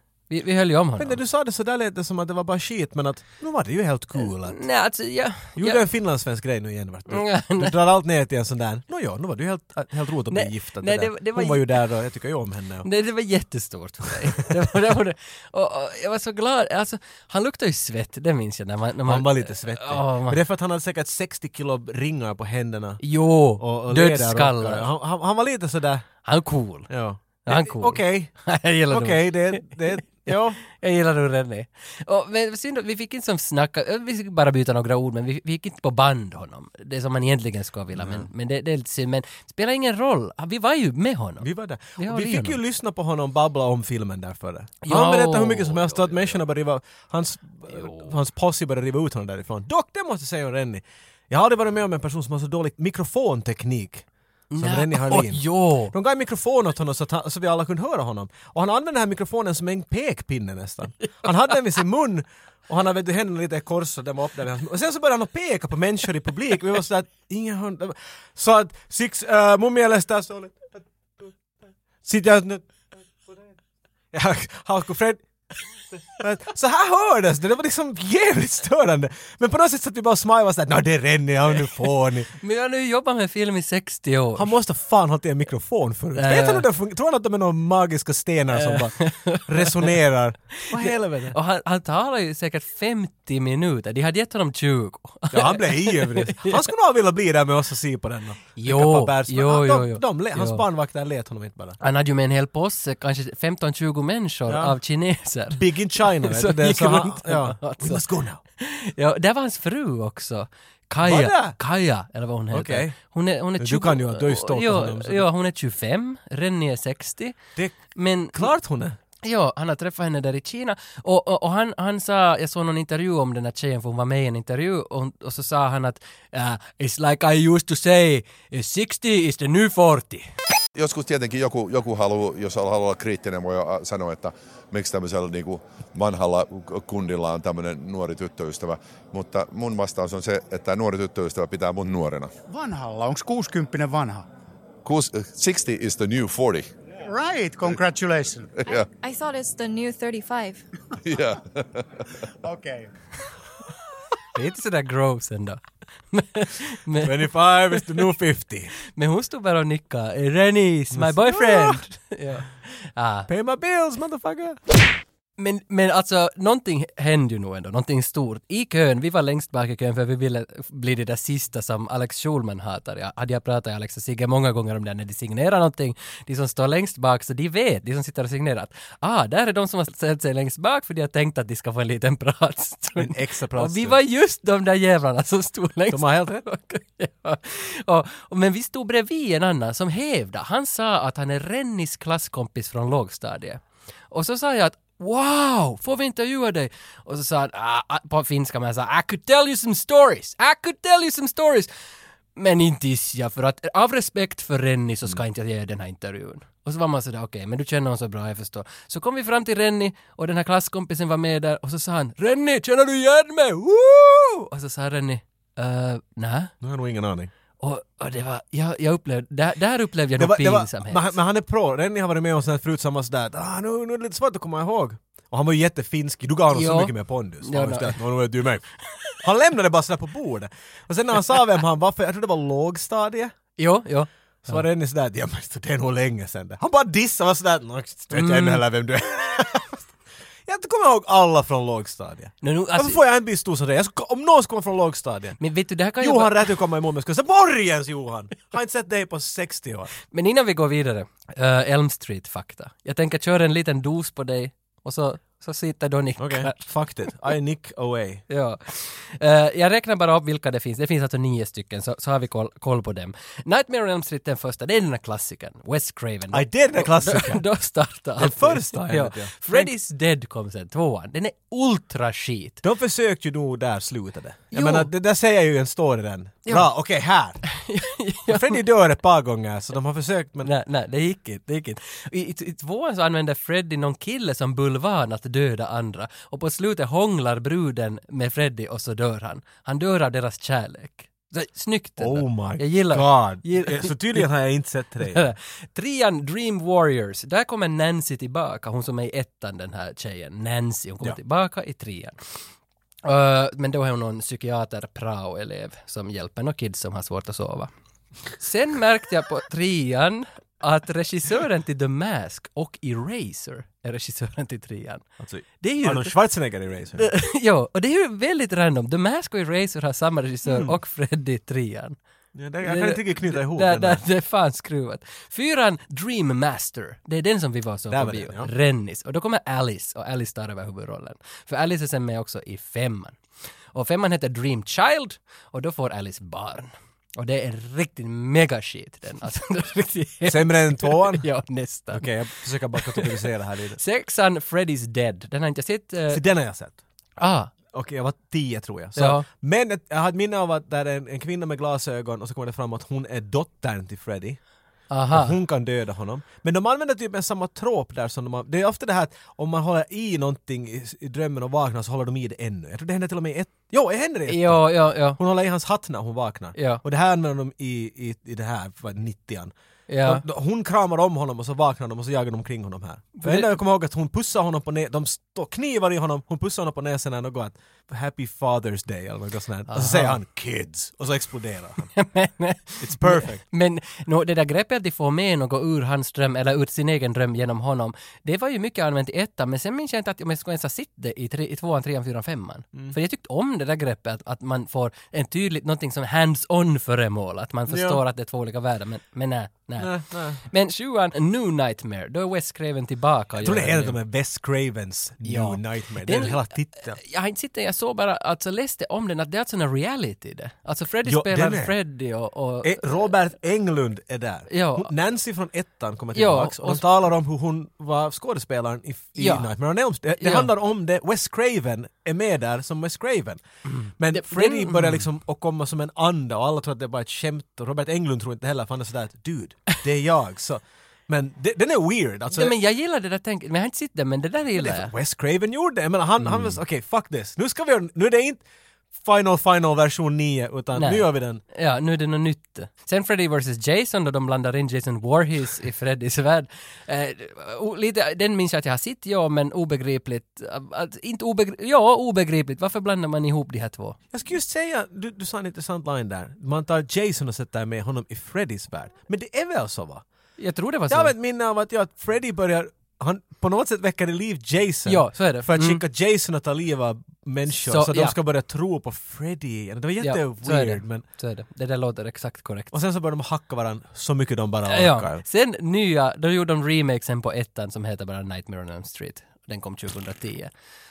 Vi, vi höll ju om Men när honom. du sa det så där lät det som att det var bara skit men att nu var det ju helt cool att... Nej, alltså jag... Gjorde en finlandssvensk grej nu igen vart Mm, Ja, du, du drar allt ner till en sån där, nåja, nu var det ju helt, helt roligt att bli Nej, gift. att nej, det där- det- det var Hon var ju där och jag tycker ju om henne. Och, Nej, det var jättestort för mig. Det var, det var det. Och, och, jag var så glad. Alltså, han luktade ju svett, det minns jag. När man, när man, han var lite svettig. Ja, Men man, det är för att han hade säkert 60 kilo ringar på händerna. jo, Och, och ledarrockar. dödsskallar. Han, han, han var lite sådär, Han är cool. ja. Han är cool. Okej, jag gillar nog- okej, det, det, ja. Jag gillar nog René. Och, men synd, att vi fick inte som snacka, ö, vi fick bara byta några ord men vi, vi gick inte på band honom. Det som man egentligen ska vilja men, men det, det är lite synd. Men det spelar ingen roll, Ah, vi var ju med honom. Vi var där. Vi har och vi Leon. fick ju lyssna på honom babbla om filmen därför. Han Ja. berättade hur mycket som helst och att människorna började riva, hans, hans posse började riva ut honom därifrån. Dock, det måste jag säga om Rennie. Jag har aldrig varit med om en person som har så dålig mikrofonteknik som Nej, Rennie Harlin. åh, jo. De gav en mikrofon åt honom så, att han, så vi alla kunde höra honom. Och han använde den här mikrofonen som en pekpinne nästan. Han hade den vid sin mun och han hade vet du, händerna lite i kors och den var upp där vid hans mun. Och sen så började han att peka på människor i publik. Vi var sådär, ingen hund. Så att, six, uh, mun mielestä se oli... Sitter jag nu... Ja, Halko Fred... Så här hördes det, det var liksom jävligt störande. Men på något sätt satt vi bara och smilade och sådär, nå det ränner jag, nu får ni. Men jag har nu jobbat med film i 60 år. Han måste fan ha till en mikrofon förut. Ja, ja, Vet han ja. hur den fungerar? Tror han att de är några magiska stenar som bara resonerar? Vad helvete? Och han, han talar ju säkert 50 minuter, de hade gett honom 20. Ja, han blev ivrig. Han skulle nog vilja bli där med oss och se på den då. Jo, Vilka papperspar- jo, Han- de, jo, jo. De, le- hans Jo. barnvakter let honom inte bara. Han hade ju med en hel posse, kanske 15-20 människor Ja. av kineser. Big in China, vet Så du. det, gick så han, runt. ja. Alltså. We must go now. Ja, där var hans fru också. Var Kaja, det? Kaja eller vad hon heter. Okej. Hon är, hon är Men du 20 kan ju ha dödstalkat ja, honom, så- ja, hon är 25, Rennie är 60. Det är Men klart hon är. ja, han har träffat henne där i Kina och, och, och han, han sa, jag såg någon intervju om den här tjejen för hon var med i en intervju och, hon- och så sa han att uh, “It's like I used to say, 60 is the new 40”. joskus tietenkin joku, joku haluaa, jos haluaa olla kriittinen, voi ä, sanoa, että miksi tämmöisellä niin kuin vanhalla k- kundilla on tämmöinen nuori tyttöystävä. Mutta mun vastaus on se, että nuori tyttöystävä pitää mun nuorena. Vanhalla, onko 60 vanha? Kuus- 60 is the new 40. Right, congratulations. Yeah, I thought it's the new 35. yeah. Okej. Okay. Det är inte sådär gross ändå. Men- men, 25 is the new 50. men hon stod bara och nickade. “Rennie's my boyfriend”. ja. ah, Pay my bills, motherfucker! Men, men alltså, någonting hände ju nog ändå, någonting stort. I kön, vi var längst bak i kön för vi ville bli det där sista som Alex Schulman hatar. Jag hade jag pratat med Alex och Sigge många gånger om det här när de signerar någonting. De som står längst bak, så de vet, de som sitter och signerar. att, Ah, där är de som har ställt sig längst bak för de har tänkt att de ska få en liten pratstund. En extra Och vi pratstund. var just de där jävlarna som stod längst De har helt rätt. ja. och, och, men vi stod bredvid en annan som hävdade, han sa att han är Rennis klasskompis från lågstadiet. Och så sa jag att Wow! Får vi intervjua dig? Och så sa han ah, ah, på finska, men jag sa I could tell you some stories, I could tell you some stories. Men inte isja, för att av respekt för Rennie så Mm. ska inte jag ge den här intervjun. Och så var man sådär, okej, men du känner honom så bra, jag förstår. Så kom vi fram till Rennie och den här klasskompisen var med där och så sa han Rennie, känner du igen mig? Woo! Och så sa Rennie, uh, nä? Nu har jag nog ingen aning. Och, och det var, jag, jag upplevde, där, där upplevde jag Det nog var, det var, pinsamhet. men, han- men han är pro, Rennie har varit med om sånt här förut som var sådär att, ah, nu, nu är det lite svårt att komma ihåg. Och han var ju jättefinsk, du gav honom så Ja. mycket mer pondus. Ja, Ja, nej. no. vet ju mig. Han lämnade det bara sådär på bordet. Och sen när han sa vem han var, för jag tror det var lågstadie, Jo, jo. så var Rennie sådär att, ja men det är nog länge sedan det. Han bara dissade och var sådär, "Nå, vet jag Mm. ännu heller vem du är. jag kommer ihåg alla från lågstadiet. No, nu, Varför alltså, får jag en bli stor som dig? Jag ska- Om någon ska komma från lågstadiet. men vet du, det här kan ju vara- Johan Räty kommer emot mig och ska borgens Johan! Har inte sett dig på 60 år. Men innan vi går vidare, eh, Elm Street-fakta. Jag tänker köra en liten dos på dig och så, så sitter du och nickar. Okej, fuck it. I nick away. Ja. Eh, jag räknar bara upp vilka det finns. Det finns alltså nio stycken, så, så har vi koll, koll på dem. Nightmare on Elm Street, den första, det är den här klassikern. Wes Craven. Aj, det är den där klassikern. Då, då startar allt. första, ja. enligt jag. Freddy's Dead kom sen, tvåan. Den är ultra shit. De försökte ju nog där sluta det. Jag Jo. menar, det där säger ju en story den. Jo. Bra, okej här! Freddy dör ett par gånger så de har försökt men... Nej, nej, det gick inte. Det gick inte. I, i, I tvåan så använder Freddy någon kille som bulvan att döda andra och på slutet hånglar bruden med Freddy och så dör han. Han dör av deras kärlek. Så, snyggt! ändå. Oh my jag gillar, god! gill- Så tydligen har jag inte sett tre. Trean, Dream Warriors. Där kommer Nancy tillbaka, hon som är i ettan den här tjejen. Nancy, hon kommer Ja. tillbaka i trean. Eh, men då är hon någon psykiater prao-elev som hjälper några kids som har svårt att sova. Sen märkte jag på trean att regissören till The Mask och Eraser är regissören till trean. Alltså, Det är ju... Arnold Schwarzenegger i Razor. ja, och det är ju väldigt random. The Mask och Eraser har samma regissör och Freddy i trean. Ja, det- Jag kan inte riktigt knyta ihop Det, den det, där. det är fan skruvat. Fyran, Dream Master. Det är den som vi var så Där på var bio. den, ja. Rennis. Och då kommer Alice, och Alice tar över huvudrollen. För Alice är sen med också i femman. Och femman heter Dream Child, och då får Alice barn. Och det är riktigt mega shit den. Alltså, det är riktigt... Sämre än tvåan? Okej, ja, nästan. jag försöker bara kategorisera här lite. Sexan, Freddy's Dead. Den har inte jag sett. eh, Så den har jag sett. ah, Okej, jag var tio tror jag. Så, Ja. Men ett, jag hade minne av att där är en, en kvinna med glasögon och så kommer det fram att hon är dottern till Freddy. aha. Och hon kan döda honom. Men de använder typ en samma trop där som de har, Det är ofta det här att om man håller i någonting i, i drömmen och vaknar så håller de i det ännu. Jag tror det händer till och med i ett... Jo, det händer i ett. Ja, ja, ja. Hon håller i hans hatt när hon vaknar. Ja. Och det här använder de i, i, i det här, vad, 90an. ja. Och då- Hon kramar om honom och så vaknar de och så jagar de omkring honom här. För det- det enda jag kommer ihåg är att hon pussar honom på näsan, de står knivar i honom, hon pussar honom på näsan och går att “Happy Father's Day” eller något sånt här. Och så säger han “Kids” och så exploderar han. It's perfect. Men nå det där greppet att de får med något ur hans dröm eller ur sin egen dröm genom honom, det var ju mycket använt i ettan, men sen minns jag inte att om jag skulle ens ha sett det i, tre, i tvåan, trean, fyran, femman. Mm. För jag tyckte om det där greppet att, att man får en tydligt, någonting som hands-on föremål, att man förstår att det är två olika världar, men, men nej, nej. Men sjuan, New Nightmare, då är Wes Craven tillbaka. och Jag tror det gör är en nu. av de här Wes Cravens Ja. New Nightmare. Det är Den- hela titeln. jag har inte sett den, jag såg bara, alltså läste om den, att det är alltså en reality det. Alltså Freddy Jo, spelar den är- Freddy och... och Eh, Robert Englund är där. Ja. Hon- Nancy från ettan kommer Ja, tillbaks och och de s- talar om hur hon var skådespelaren i, i Ja. Nightmare on Elm Street. Det, det Ja. handlar om det, Wes Craven är med där som Wes Craven. Men Freddy den- börjar liksom att komma som en anda och alla tror att det är bara ett skämt och Robert Englund tror inte heller för han är sådär att dude, det är jag. Så, men det, den är weird. Alltså, Nej, men jag gillar det där tänket, men jag har inte sett den, men det där det är gillar för jag. att Wes Craven gjorde det. Jag menar, han, han var så, okej fuck this, nu ska vi göra, nu är det inte Final Final version 9 utan Nej. nu gör vi den Ja, nu är det något nytt. Sen Freddy vs. Jason då de blandar in Jason Voorhees i Freddys värld. Eh, o- lite, den minns jag att jag har sett, ja, men obegripligt. Eh, Att, inte obegripligt, ja, obegripligt. Varför blandar man ihop de här två? Jag skulle just säga, du, du sa en intressant line där. Man tar Jason och sätter med honom i Freddys värld. Men det är väl så va? Jag tror det var så. Jag har ett minne av att, ja, att Freddy börjar, han på något sätt väcker i liv Jason. Ja, så är det. För att Mm. skicka Jason att ta liv av människor Så, så, ja. de ska börja tro på Freddy igen. Det var ja, jätteweird så är det. men... Så är det. Det där låter exakt korrekt. Och sen så börjar de hacka varandra så mycket de bara orkar. Ja. Sen nya, då gjorde de remakesen på ettan som heter bara Nightmare on Elm Street. Den kom 2010.